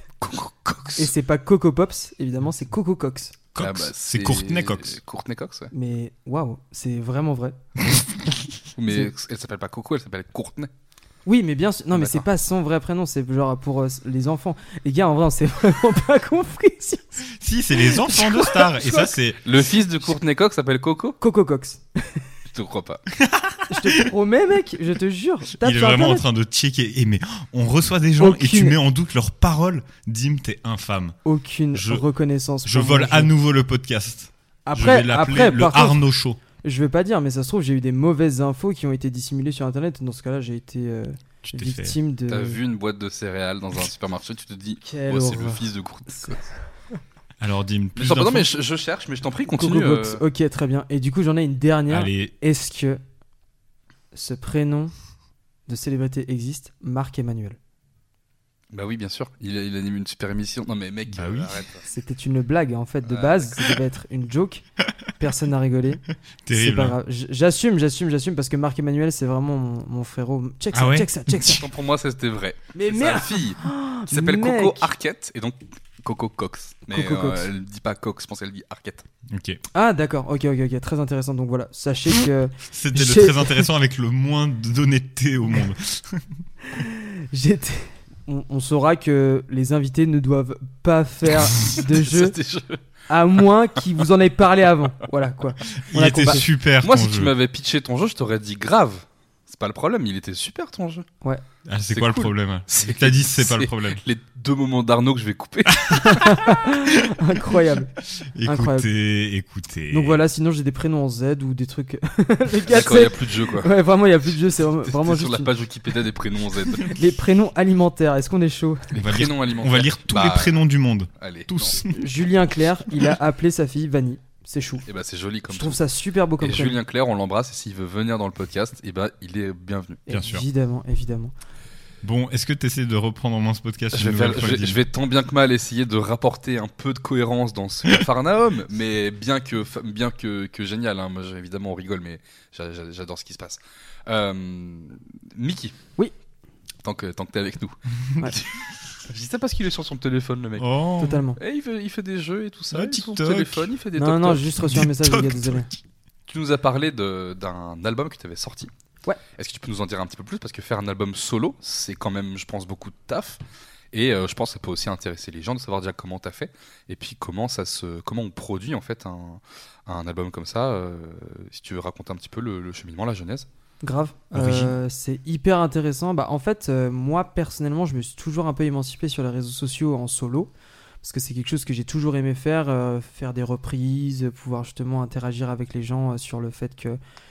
Coco Cox. Et c'est pas Coco Pops, évidemment, c'est Coco Cox. Cox. Ah bah, c'est Courtney Cox. Courtney Cox, ouais. Mais waouh, c'est vraiment vrai. Mais elle s'appelle pas Coco, elle s'appelle Courtney. Oui, mais bien sûr. Non, mais c'est D'accord. pas son vrai prénom, c'est genre pour euh, les enfants. Les gars, en vrai, on s'est vraiment pas compris. sur- Si, c'est les enfants de stars. Et ça, c'est. Le fils de Courtney Cox s'appelle Coco Coco Cox. Je te crois pas. Euh. Je te promets, mec, je te jure. tape Il est sur vraiment en Internet. train de checker. Et mais on reçoit des gens et tu Aucune- mets en doute leurs paroles. Dim, t'es infâme. Aucune Je- reconnaissance. Je pour vole mon jeu. à nouveau le podcast. je Après, vais l'appeler après le par contre, Arnaud Show. je vais pas dire, mais ça se trouve, j'ai eu des mauvaises infos qui ont été dissimulées sur internet. Dans ce cas-là, j'ai été euh, Tu t'es fait. victime de. T'as vu une boîte de céréales dans un supermarché, tu te dis, Quelle oh, c'est le horreur. fils de Courtney Cox. Alors Dim, plus Attends, non, d'infos mais je, je cherche, mais je t'en prie, Coco continue. Box. euh, Ok, très bien. Et du coup, j'en ai une dernière. Allez, Est-ce que ce prénom de célébrité existe Marc Emmanuel. Bah oui, bien sûr. Il, il anime une super émission. Non, mais mec, Bah euh, oui. arrête. C'était une blague en fait de Ouais. base. Ça devait être une joke. Personne n'a rigolé. C'est Terrible. pas hein. grave. J- J'assume, j'assume, j'assume parce que Marc Emmanuel, c'est vraiment mon, mon frérot. Check ça, Ah ouais check ça, check ça. Autant pour moi, ça c'était vrai. Mais C'est sa merde fille qui s'appelle mec. Coco Arquette et donc Coco Cox. Mais Coco euh, Cox. elle dit pas Cox, je pense qu'elle dit Arquette. Ok. Ah, d'accord, ok, ok, ok, très intéressant. Donc voilà, sachez que C'était le J'ai- très intéressant avec le moins d'honnêteté au monde. j'étais. On, on saura que les invités ne doivent pas faire de Ça, jeu c'était chaud. à moins qu'ils vous en aient parlé avant. Voilà quoi. On Il a était compris. super Moi, ton si tu jeu. m'avais pitché ton jeu, je t'aurais dit grave. C'est pas le problème, il était super ton jeu. Ah, c'est C'est quoi le cool. problème hein C'est- T'as dit c'est pas le c'est- problème. Les deux moments d'Arnaud que je vais couper. Incroyable. Incroyable. Écoutez, écoutez. Donc voilà, sinon j'ai des prénoms en Z ou des trucs. Les gars, C'est quand il n'y a c'est- plus de jeu, quoi. Ouais, vraiment, il n'y a plus de jeu, c'est vraiment- T'es- vraiment t'es sur juste la page Wikipédia des prénoms Z. une- les prénoms alimentaires. Est-ce qu'on est chaud On Les va lire- prénoms alimentaires. On va lire tous Bah, les prénoms du monde. Allez, non. Tous. Julien Clerc, il a appelé sa fille Vanny. C'est chou. Eh ben, c'est joli comme Je tout. trouve ça super beau comme Et prénom. Julien Clerc, on l'embrasse. Et s'il veut venir dans le podcast, eh ben, il est bienvenu. Bien sûr. Évidemment, évidemment. Bon, est-ce que t'essaies de reprendre en main ce podcast Je une vais, faire- nouvelle fois, je vais- Edil je vais tant bien que mal essayer de rapporter un peu de cohérence dans ce Farnaum, mais bien que, fa- bien que, que génial. hein. Moi, j'ai- évidemment, on rigole, mais j'a- j'a- j'adore ce qui se passe. Euh, Mickey. Oui. Tant que, tant que t'es avec nous. Ouais. je dis ça parce qu'il est sur son téléphone, le mec. Oh. Totalement. Et il, fait, il fait des jeux et tout ça. Le il est sur son TikTok. téléphone, il fait des Non, non, toc-toc. j'ai juste reçu un Des message, les gars, toc-toc. désolé. Tu nous as parlé de- d'un album que tu avais sorti. Ouais. Est-ce que tu peux nous en dire un petit peu plus Parce que faire un album solo, c'est quand même, je pense, beaucoup de taf. Et euh, je pense que ça peut aussi intéresser les gens de savoir déjà comment tu as fait. Et puis comment, ça se, comment on produit en fait un, un album comme ça. euh, si tu veux raconter un petit peu le, le cheminement, la genèse. Grave. Origine. Euh, c'est hyper intéressant. Bah, en fait, euh, moi, personnellement, je me suis toujours un peu émancipé sur les réseaux sociaux en solo. Parce que c'est quelque chose que j'ai toujours aimé faire, euh, faire des reprises, pouvoir justement interagir avec les gens euh, sur le fait que